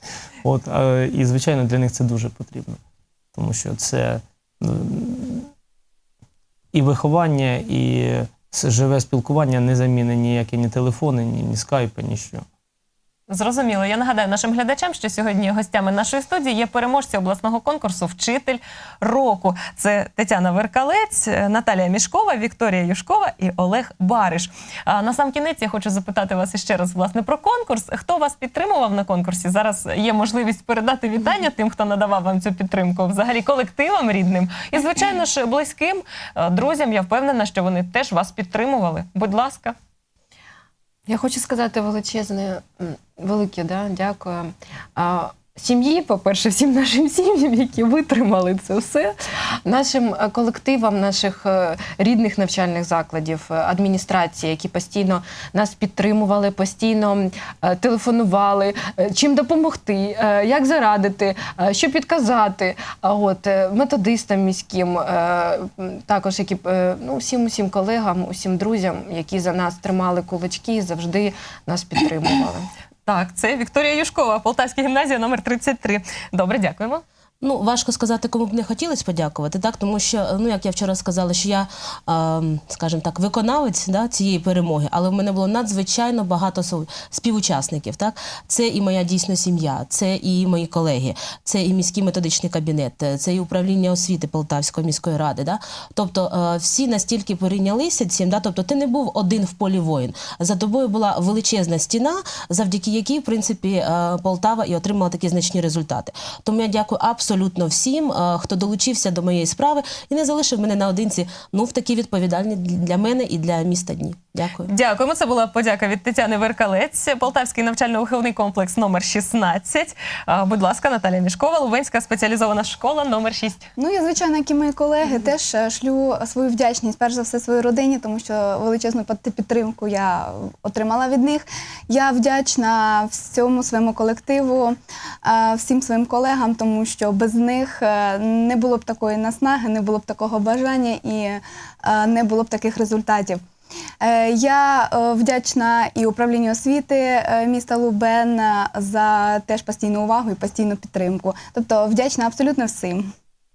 От, і, звичайно, для них це дуже потрібно, тому що це і виховання, і живе спілкування не замінить ніякі ні телефони, ні, ні скайпи, ніщо. Зрозуміло. Я нагадаю нашим глядачам, що сьогодні гостями нашої студії є переможці обласного конкурсу Вчитель року. Це Тетяна Веркалець, Наталія Мішкова, Вікторія Юшкова і Олег Бариш. А на сам кінець я хочу запитати вас іще раз власне про конкурс. Хто вас підтримував на конкурсі? Зараз є можливість передати вітання тим, хто надавав вам цю підтримку, взагалі колективам рідним і, звичайно ж, близьким е, друзям. Я впевнена, що вони теж вас підтримували. Будь ласка. Я хочу сказати величезне, велике да, дякую. Сім'ї, по-перше, всім нашим сім'ям, які витримали це все, нашим е, колективам, наших е, рідних навчальних закладів, е, адміністрації, які постійно нас підтримували, постійно телефонували, чим допомогти, як зарадити, що підказати. От методистам міським, також які ну, всім усім колегам, усім друзям, які за нас тримали кулачки, завжди нас підтримували. Так, це Вікторія Юшкова, Полтавська гімназія номер 33. Добре, дякуємо. Ну, важко сказати, кому б не хотілося подякувати, так тому що, ну як я вчора сказала, що я, ем, скажімо так, виконавець да, цієї перемоги, але в мене було надзвичайно багато співучасників. Так, це і моя дійсно сім'я, це і мої колеги, це і міський методичний кабінет, це і управління освіти Полтавської міської ради. Да? Тобто е, всі настільки перейнялися цим, да? тобто ти не був один в полі воїн. За тобою була величезна стіна, завдяки якій, в принципі, е, Полтава і отримала такі значні результати. Тому я дякую абсолютно всім, е, хто долучився до моєї справи і не залишив мене наодинці ну в такі відповідальні для мене і для міста дні. Дякую. Дякуємо. Це була подяка від Тетяни Веркалець, Полтавський навчально-виховний комплекс номер 16. Будь ласка, Наталія Мішкова, Лубенська спеціалізована школа номер 6. Ну я звичайно, як і мої колеги, теж е, шлю свою вдячність перш за все своїй родині, тому що величезну підтримку я отримала від них. Я вдячна всьому своєму колективу, е, всім своїм колегам, тому що без них е, не було б такої наснаги, не було б такого бажання і не було б таких результатів. Е, Я е, вдячна і управлінню освіти е, міста Лубен за теж постійну увагу і постійну підтримку. Тобто вдячна абсолютно всім.